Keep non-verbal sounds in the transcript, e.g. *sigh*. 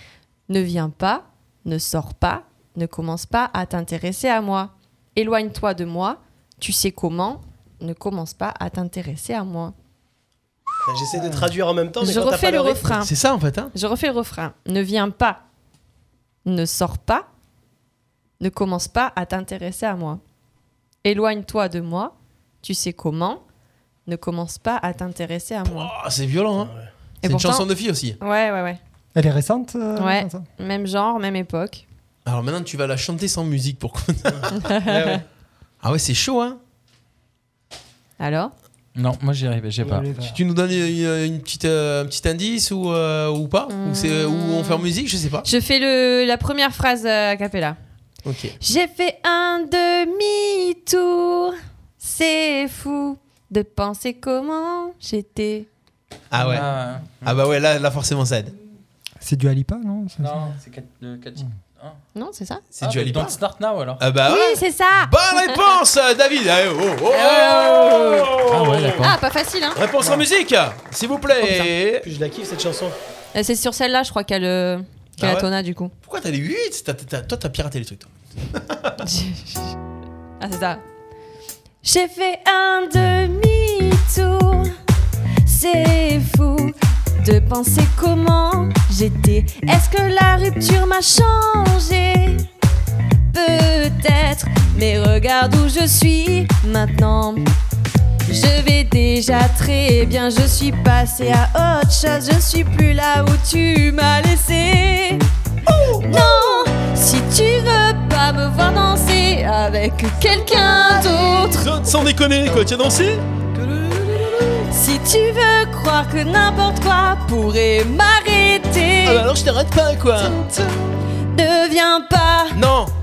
ne viens pas, ne sors pas, ne commence pas à t'intéresser à moi. Éloigne-toi de moi, tu sais comment, ne commence pas à t'intéresser à moi. Bah, J'essaie de traduire en même temps. Mais Euh, Je quand t'as refais pas le rythme- refrain. C'est ça en fait. Hein Je refais le refrain. Ne viens pas, ne sors pas, ne commence pas à t'intéresser à moi. Éloigne-toi de moi, tu sais comment, ne commence pas à t'intéresser à moi. Ah, c'est violent. Hein. C'est une pourtant- chanson de fille aussi. Ouais, ouais, ouais. Elle est récente euh, ouais. comme ça Même genre, *laughs* même époque. Alors maintenant, tu vas la chanter sans musique pour qu'on. *laughs* Ah ouais, c'est chaud, hein Alors Non, moi j'y arrivais, j'ai pas. Tu, tu nous donnes euh, une, petite, euh, un petit indice ou, euh, ou pas Ou c'est- ou on fait en musique Je sais pas. Je fais le, la première phrase euh, a cappella. Ok. J'ai fait un demi-tour. C'est fou de penser comment j'étais. Ah ouais. Ah, Ah, bah ouais, là, là forcément ça aide. C'est du Alipa, non ça, Non, c'est quatre- le quatre- hein. Non, c'est ça C'est du Alipa. Don't Start Now alors. Ah bah Oui, ouais. c'est ça Bonne réponse, David Ah, oh, oh, oh. Ah ouais, d'accord. Ah, pas facile, hein Réponse en musique, s'il vous plaît. Puis je la kiffe cette chanson. Euh, C'est sur celle-là, je crois qu'elle euh, qu'elle Ah ouais attonna, du coup. Pourquoi t'as les 8 T'as- t'as- Toi, t'as *laughs* piraté les trucs. Toi. Ah, c'est ça. J'ai fait un demi-tour. C'est fou de penser comment j'étais. Est-ce que la rupture m'a changé Peut-être, mais regarde où je suis maintenant. Je vais déjà très bien, je suis passée à autre chose, je suis plus là où tu m'as laissé. Non, si tu veux pas me voir danser avec quelqu'un d'autre, Sans déconner, quoi, tu as dansé si tu veux croire que n'importe quoi pourrait m'arrêter, Ah bah alors je t'arrête pas, quoi. ne viens pas, Non,